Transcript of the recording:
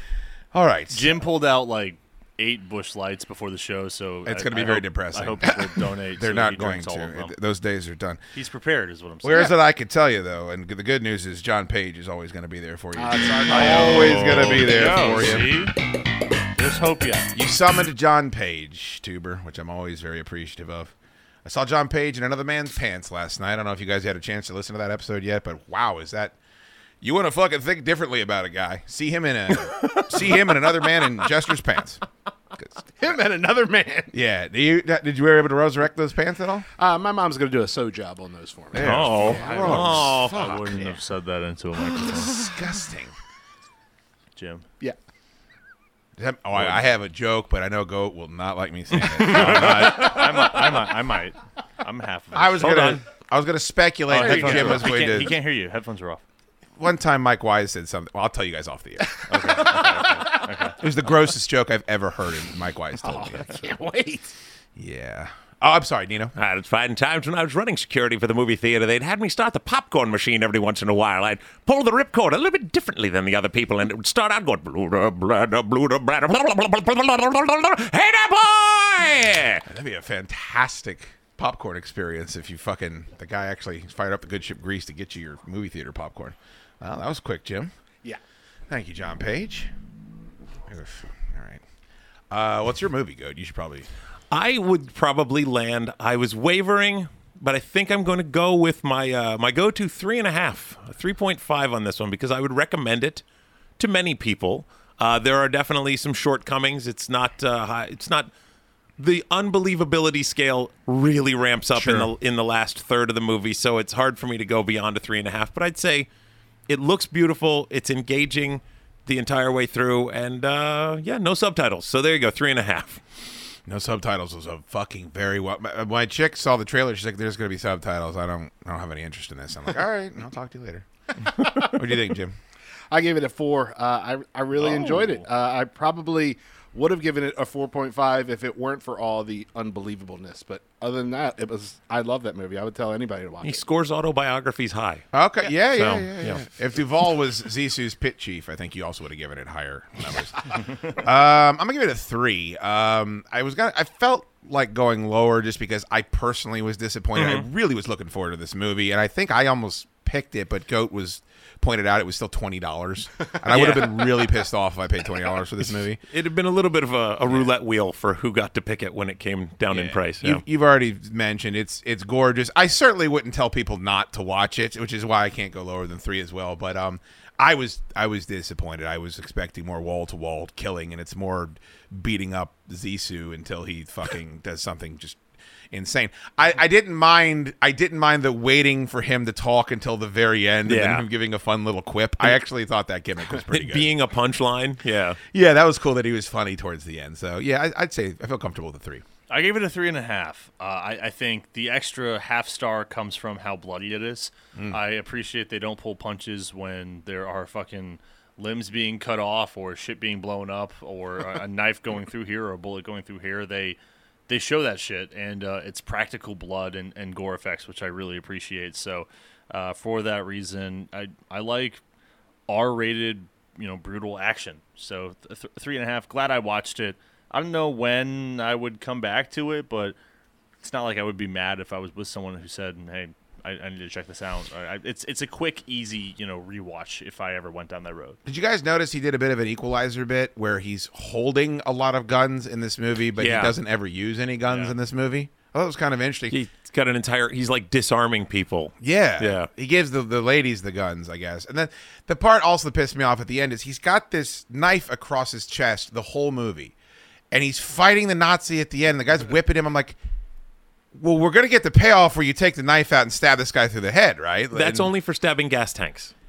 All right. Jim pulled out like eight bush lights before the show, so It's I- gonna be I very hope- depressing. I hope people donate. They're so not he going drinks all to. of them. It- Those days are done. He's prepared, is what I'm saying. Whereas that I could tell you though, and the good news is John Page is always going to be there for Ah, you. I always going Oh, to be there for you. See? There's hope yet. You summoned John Page, tuber, which I'm always very appreciative of. I saw John Page in another man's pants last night. I don't know if you guys had a chance to listen to that episode yet, but wow, is that you want to fucking think differently about a guy? See him in a see him and another man in jester's pants. 'Cause- him and another man. Yeah, do you, that- did you were able to resurrect those pants at all? Uh, my mom's gonna do a sew job on those for me. Oh. Oh, I wouldn't have said that into a microphone, Disgusting. Jim. Yeah. Does that- oh, I, I have a joke, but I know Goat will not like me saying it. I might, I might, I might. I'm half. Of it. I was Hold gonna on. I was gonna speculate Headphones that Jim are was off. he, going can't, he to. can't hear you. Headphones are off. One time, Mike Wise said something. Well, I'll tell you guys off the air. It was the grossest joke I've ever heard, and Mike Wise told me. Oh. Can't wait. Yeah. Oh, I'm sorry, Nino. I had fine times when I was running security for the movie theater. They'd had me start the popcorn machine every once in a while. I'd pull the ripcord a little bit differently than the other people, and it would start out going blue da blah da blue da blah da blah blah blah blah blah blah blah blah blah. Hey there, boy! That'd be a fantastic popcorn experience if you fucking the guy actually fired up the good ship grease to get you your movie theater popcorn. Well, that was quick, Jim. Yeah. Thank you, John Page. Oof. All right. Uh, what's your movie, Goat? You should probably. I would probably land. I was wavering, but I think I'm going to go with my uh, my go to three and a half, a three point five on this one because I would recommend it to many people. Uh, there are definitely some shortcomings. It's not uh, high, it's not the unbelievability scale really ramps up in the Sure. in the last third of the movie, so it's hard for me to go beyond a three and a half. But I'd say it looks beautiful. It's engaging the entire way through, and uh, yeah, no subtitles. So there you go, three and a half. No subtitles was a fucking very well. My, my chick saw the trailer. She's like, "There's gonna be subtitles. I don't. I don't have any interest in this." I'm like, "All right, I'll talk to you later." what do you think, Jim? I gave it a four. Uh, I I really enjoyed it. Uh, I probably would have given it a four point five if it weren't for all the unbelievableness. But other than that, it was. I love that movie. I would tell anybody to watch He it. scores autobiographies high. Okay, yeah, yeah, yeah, So, yeah, yeah. If Duval was Zisu's pit chief, I think you also would have given it higher numbers. um, I'm gonna give it a three. Um, I was gonna, I felt like Mm-hmm. going lower just because I personally was disappointed. I really was looking forward to this movie, and I think I almost picked it, but Goat was pointed out it was still twenty dollars, and I would Yeah. have been really pissed off if I paid twenty dollars for this movie. It had been a little bit of a, a roulette wheel for who got to pick it when it came down in Yeah. price. You've, you've already mentioned it's it's gorgeous. I certainly wouldn't tell people not to watch it, which is why I can't go lower than three as well. But um, I was I was disappointed. I was expecting more wall to wall killing, and it's more beating up Zisu until he fucking does something just insane. I, I didn't mind I didn't mind the waiting for him to talk until the very end, and Yeah. then him giving a fun little quip. I actually thought that gimmick was pretty It good. being a punchline, yeah. yeah, that was cool that he was funny towards the end. So yeah, I, I'd say I feel comfortable with the three. I gave it a three and a half. Uh, I, I think the extra half star comes from how bloody it is. I appreciate they don't pull punches when there are fucking limbs being cut off or shit being blown up or a, a knife going through here or a bullet going through here. They they show that shit and uh, it's practical blood and, and gore effects, which I really appreciate. So uh, for that reason, I I like R-rated, you know, brutal action. So th- th- three and a half. Glad I watched it. I don't know when I would come back to it, but it's not like I would be mad if I was with someone who said, "Hey, I, I need to check this out." I, I- it's it's a quick, easy, you know, rewatch if I ever went down that road. Did you guys notice he did a bit of an equalizer bit where he's holding a lot of guns in this movie, but Yeah. he doesn't ever use any guns in this movie? I thought it was kind of interesting. He's got an entire. He's like disarming people. yeah. Yeah. He gives the, the ladies the guns, I guess. And then the part also that pissed me off at the end is he's got this knife across his chest the whole movie. And he's fighting the Nazi at the end. The guy's whipping him. I'm like, well, we're going to get the payoff where you take the knife out and stab this guy through the head, right? That's And- only for stabbing gas tanks.